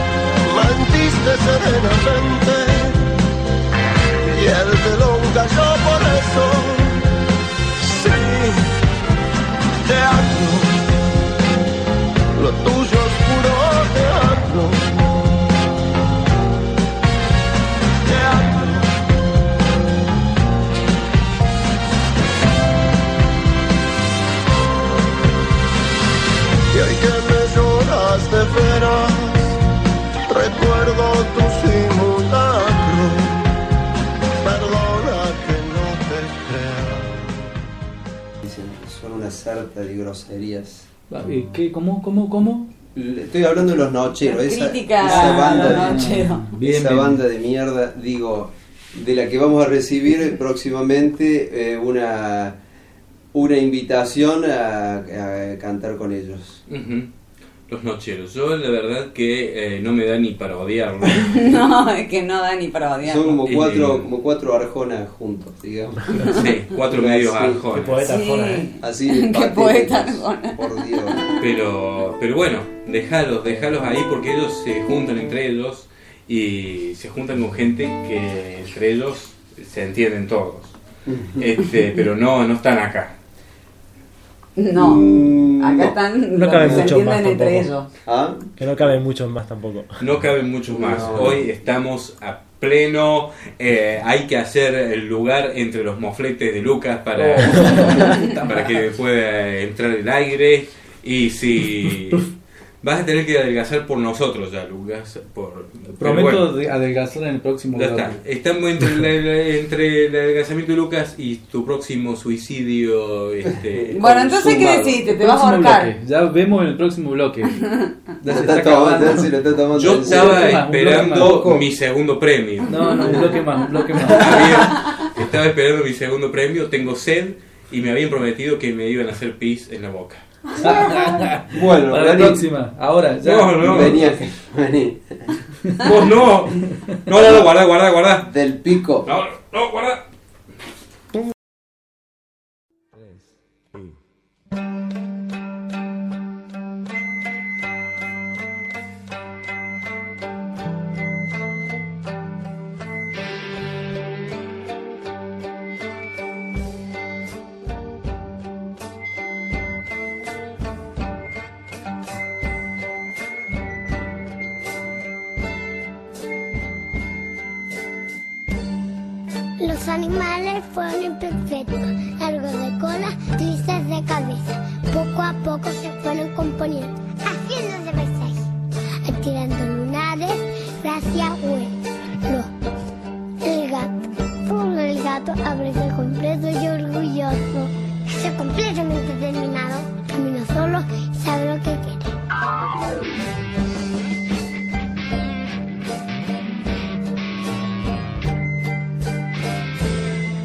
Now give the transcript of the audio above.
Mentiste serenamente y el telón cayó por eso. Sí, teatro, lo tuyo es puro teatro. Teatro. Y hoy que me lloras de veras, recuerdo tu simulacro. Perdona que no te crea. Dicen, son una sarta de groserías. Eh, ¿Qué? ¿Cómo? ¿Cómo? ¿Cómo? Estoy hablando de los nocheros, esa, Crítica esa a banda, los nocheros. De, esa banda de mierda, digo, de la que vamos a recibir próximamente eh, una, una invitación a, a cantar con ellos. Ujú. Los nocheros. Yo la verdad que eh, no me da ni para odiarlo. No, es que no da ni para odiar. Son como Eh, cuatro, como cuatro arjonas juntos, digamos. Sí, cuatro medios arjonas. Qué poeta arjona, Sí. eh. Así de Qué patéticos. poeta arjona. Por Dios. Pero, pero bueno, dejalos, dejalos ahí porque ellos se juntan entre ellos y se juntan con gente que entre ellos se entienden todos. Este, pero no, no están acá. No, acá están No los cabe que se mucho más entienden entre ellos. tampoco. Que no caben muchos más tampoco. ¿Ah? No caben muchos más. No. Hoy estamos a pleno. eh, hay que hacer el lugar entre los mofletes de Lucas para, Oh. para que pueda entrar el aire. Y si. Vas a tener que adelgazar por nosotros ya, Lucas. Por, pero bueno. Prometo de adelgazar en el próximo Ya está. bloque. Estamos entre, el- el- entre el adelgazamiento de Lucas y tu próximo suicidio. Este, Bueno, entonces, ¿qué consumado. deciste? Te vas a Próximo ahorcar. bloque. Ya vemos en el próximo bloque. Ya se Lo está tomando, sí, lo está tomando. Yo Sí, un estaba bloque más, un bloque esperando más. mi segundo premio. No, no, un bloque más, un bloque más. Estaba esperando mi segundo premio, tengo sed y me habían prometido que me iban a hacer pis en la boca. Bueno, para la vení. próxima. Ahora, ya. No, no. Vení, Ángel, vení. Vos no. No, no, no, guardá, guardá, guardá. Del pico. No, no, guardá. Los animales fueron imperfectos, algo de cola, tristes de cabeza. Poco a poco se fueron componiendo, haciendo de paisaje, estirando lunares, gracias vuelo. El gato, todo el gato abrió completo y orgulloso. Está completamente terminado, camina solo y sabe lo que quiere.